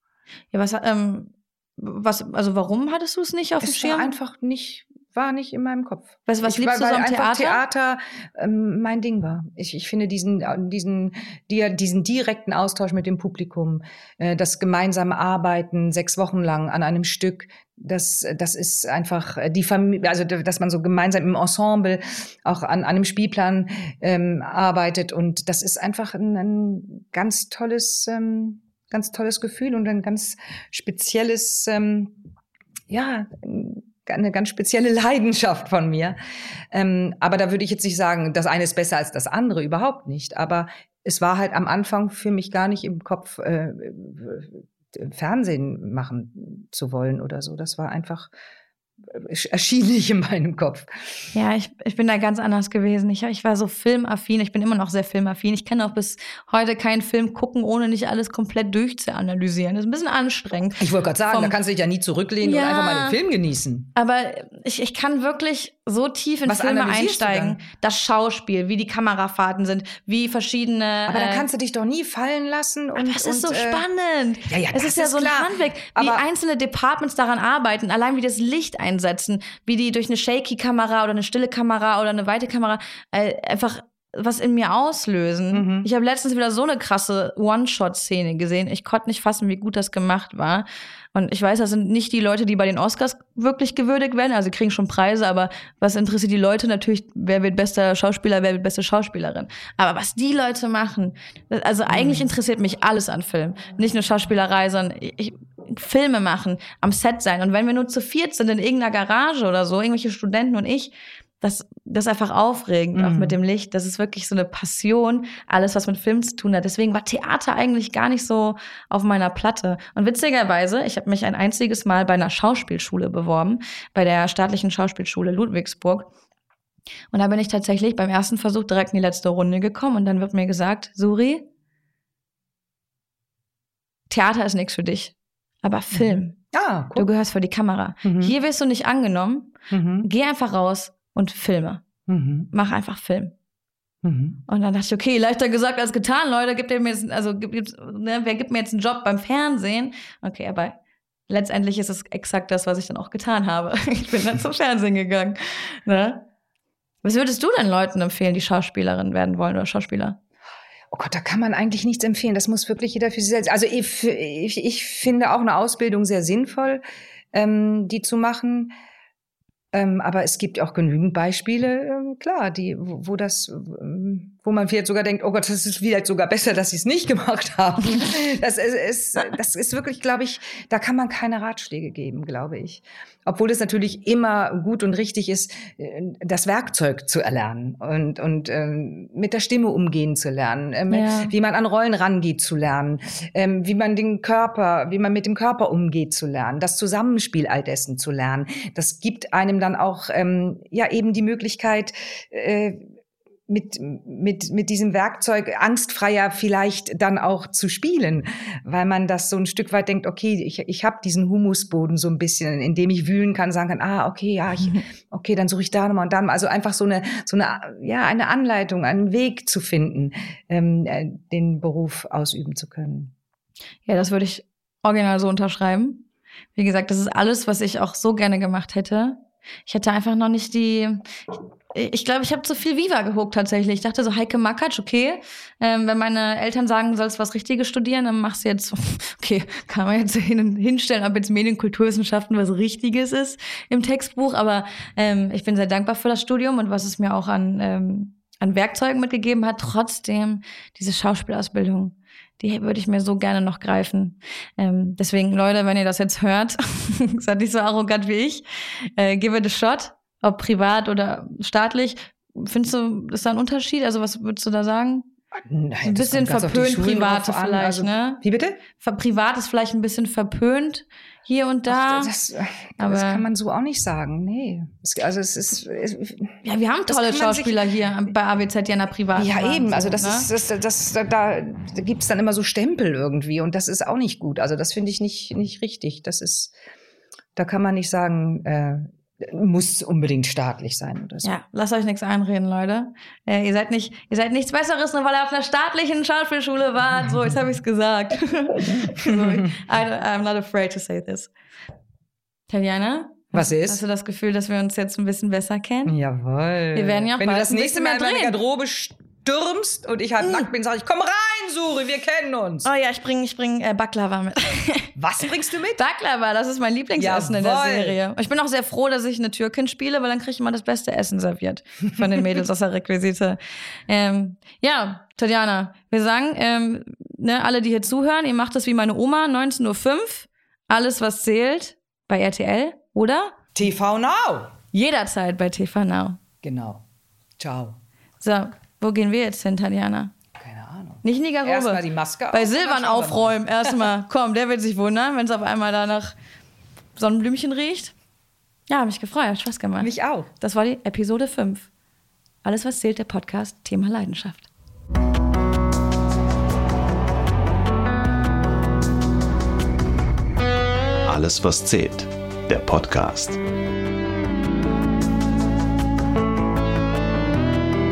Ja, was, ähm, was, also warum hattest du es nicht auf dem Es war Schirm? einfach nicht, war nicht in meinem Kopf. Was, was ich, liebst du weil so am Theater? Theater ähm, mein Ding war. Ich, ich finde diesen, äh, diesen, die, diesen direkten Austausch mit dem Publikum, äh, das gemeinsame Arbeiten sechs Wochen lang an einem Stück, das, das ist einfach äh, die Familie, also dass man so gemeinsam im Ensemble auch an, an einem Spielplan ähm, arbeitet und das ist einfach ein, ein ganz tolles, ähm, ganz tolles Gefühl und ein ganz spezielles, ähm, ja, eine ganz spezielle Leidenschaft von mir. Ähm, aber da würde ich jetzt nicht sagen, das eine ist besser als das andere, überhaupt nicht. Aber es war halt am Anfang für mich gar nicht im Kopf, äh, äh, Fernsehen machen zu wollen oder so. Das war einfach, erschien nicht in meinem Kopf. Ja, ich, ich bin da ganz anders gewesen. Ich, ich war so filmaffin. Ich bin immer noch sehr filmaffin. Ich kann auch bis heute keinen Film gucken, ohne nicht alles komplett durchzuanalysieren. Das ist ein bisschen anstrengend. Ich wollte gerade sagen, Vom- da kannst du dich ja nie zurücklehnen Ja. und einfach mal den Film genießen. Aber ich, ich kann wirklich so tief in Was Filme einsteigen. Das Schauspiel, wie die Kamerafahrten sind, wie verschiedene. Aber da äh, kannst du dich doch nie fallen lassen. Und, aber es ist und, so äh, spannend. Ja, ja, es das ist ja ist so ein klar. Handwerk, wie Aber- einzelne Departments daran arbeiten, allein wie das Licht einsetzen, wie die durch eine Shaky-Kamera oder eine stille Kamera oder eine weite Kamera äh, einfach was in mir auslösen. Mhm. Ich habe letztens wieder so eine krasse One-Shot-Szene gesehen. Ich konnte nicht fassen, wie gut das gemacht war. Und ich weiß, das sind nicht die Leute, die bei den Oscars wirklich gewürdigt werden. Also sie kriegen schon Preise, aber was interessiert die Leute natürlich, wer wird bester Schauspieler, wer wird beste Schauspielerin. Aber was die Leute machen, also eigentlich interessiert mich alles an Film. Nicht nur Schauspielerei, sondern ich, Filme machen, am Set sein. Und wenn wir nur zu viert sind in irgendeiner Garage oder so, irgendwelche Studenten und ich, das, das ist einfach aufregend, auch Mhm. mit dem Licht. Das ist wirklich so eine Passion, alles, was mit Film zu tun hat. Deswegen war Theater eigentlich gar nicht so auf meiner Platte. Und witzigerweise, ich habe mich ein einziges Mal bei einer Schauspielschule beworben, bei der staatlichen Schauspielschule Ludwigsburg. Und da bin ich tatsächlich beim ersten Versuch direkt in die letzte Runde gekommen und dann wird mir gesagt, Suri, Theater ist nichts für dich, aber Film, Ah, du guck. gehörst vor die Kamera. Mhm. Hier wirst du nicht angenommen, Mhm. geh einfach raus und filme. Mhm. Mach einfach Film. Mhm. Und dann dachte ich, okay, leichter gesagt als getan, Leute, gibt mir jetzt, also gibt, ne, wer gibt mir jetzt einen Job beim Fernsehen? Okay, aber letztendlich ist es exakt das, was ich dann auch getan habe. Ich bin dann zum Fernsehen gegangen. Ne? Was würdest du denn Leuten empfehlen, die Schauspielerin werden wollen oder Schauspieler? Oh Gott, da kann man eigentlich nichts empfehlen. Das muss wirklich jeder für sich selbst. Also ich, ich, ich finde auch eine Ausbildung sehr sinnvoll, ähm, die zu machen. Ähm, aber es gibt auch genügend Beispiele, ähm, klar, die, wo, wo das, ähm, wo man vielleicht sogar denkt, oh Gott, das ist vielleicht sogar besser, dass sie es nicht gemacht haben. Das ist, ist, das ist wirklich, glaube ich, da kann man keine Ratschläge geben, glaube ich. Obwohl es natürlich immer gut und richtig ist, äh, das Werkzeug zu erlernen und, und ähm, mit der Stimme umgehen zu lernen, ähm, ja. wie man an Rollen rangeht zu lernen, ähm, wie man den Körper, wie man mit dem Körper umgeht zu lernen, das Zusammenspiel all dessen zu lernen. Das gibt einem dann auch ähm, ja eben die Möglichkeit, äh, mit, mit, mit diesem Werkzeug angstfreier vielleicht dann auch zu spielen, weil man das so ein Stück weit denkt, okay, ich, ich habe diesen Humusboden so ein bisschen, in dem ich wühlen kann, sagen kann, ah, okay, ja, ich, okay, dann suche ich da nochmal und dann, also einfach so eine, so eine, ja, eine Anleitung, einen Weg zu finden, ähm, äh, den Beruf ausüben zu können. Ja, das würde ich original so unterschreiben. Wie gesagt, das ist alles, was ich auch so gerne gemacht hätte. Ich hätte einfach noch nicht die, ich glaube, ich habe zu viel Viva geguckt tatsächlich. Ich dachte so, Heike Makatsch, okay. Ähm, wenn meine Eltern sagen, du sollst was Richtiges studieren, dann machst du jetzt, okay, kann man jetzt hin, hinstellen, ob jetzt Medienkulturwissenschaften was Richtiges ist im Textbuch. Aber ähm, ich bin sehr dankbar für das Studium und was es mir auch an, ähm, an Werkzeugen mitgegeben hat. Trotzdem diese Schauspielausbildung die würde ich mir so gerne noch greifen. Ähm, deswegen, Leute, wenn ihr das jetzt hört, seid nicht so arrogant wie ich, äh, give it a shot ob privat oder staatlich. Findest du, ist da ein Unterschied? Also was würdest du da sagen? Nein, ein bisschen verpönt, private vielleicht, also, ne? Wie bitte? Privat ist vielleicht ein bisschen verpönt hier und da. Ach, das, aber das kann man so auch nicht sagen. Nee. Also es ist. Es, ja, wir haben tolle Schauspieler hier bei AWZ, an der Privat. Ja, eben. Also das ne? ist, das, das, da, da gibt's dann immer so Stempel irgendwie und das ist auch nicht gut. Also das finde ich nicht, nicht richtig. Das ist, da kann man nicht sagen, äh, muss unbedingt staatlich sein oder so. Ja, lasst euch nichts einreden, Leute. Äh, ihr seid nicht, ihr seid nichts Besseres, nur weil ihr auf einer staatlichen Schauspielschule wart. So, jetzt habe ich es gesagt. so, I, I'm not afraid to say this. Tatjana? Was ist? Hast du das Gefühl, dass wir uns jetzt ein bisschen besser kennen? Jawohl. Wir werden ja auch Wenn du das nächste Mal in meine Garderobe stürmst und ich halt mm. nackt bin, sag ich, komm rein, Suri, wir kennen uns. Oh ja, ich bring, ich bring äh, Baklava mit. Was bringst du mit? Baklava, das ist mein Lieblingsessen Jawohl. in der Serie. Ich bin auch sehr froh, dass ich eine Türkin spiele, weil dann kriege ich immer das beste Essen serviert von den Mädels aus der Requisite. Ähm, ja, Tatjana, wir sagen, ähm, ne, alle, die hier zuhören, ihr macht das wie meine Oma, 19.05 Uhr. Alles, was zählt, bei RTL, oder? TV Now. Jederzeit bei TV Now. Genau. Ciao. So, wo gehen wir jetzt hin, Tatjana? Keine Ahnung. Nicht in die Garderobe. Erstmal die Maske Bei Silvan aufräumen. Erstmal. Komm, der wird sich wundern, wenn es auf einmal da nach Sonnenblümchen riecht. Ja, mich gefreut, hat Spaß gemacht. Mich auch. Das war die Episode 5. Alles, was zählt, der Podcast, Thema Leidenschaft. Alles, was zählt, der Podcast.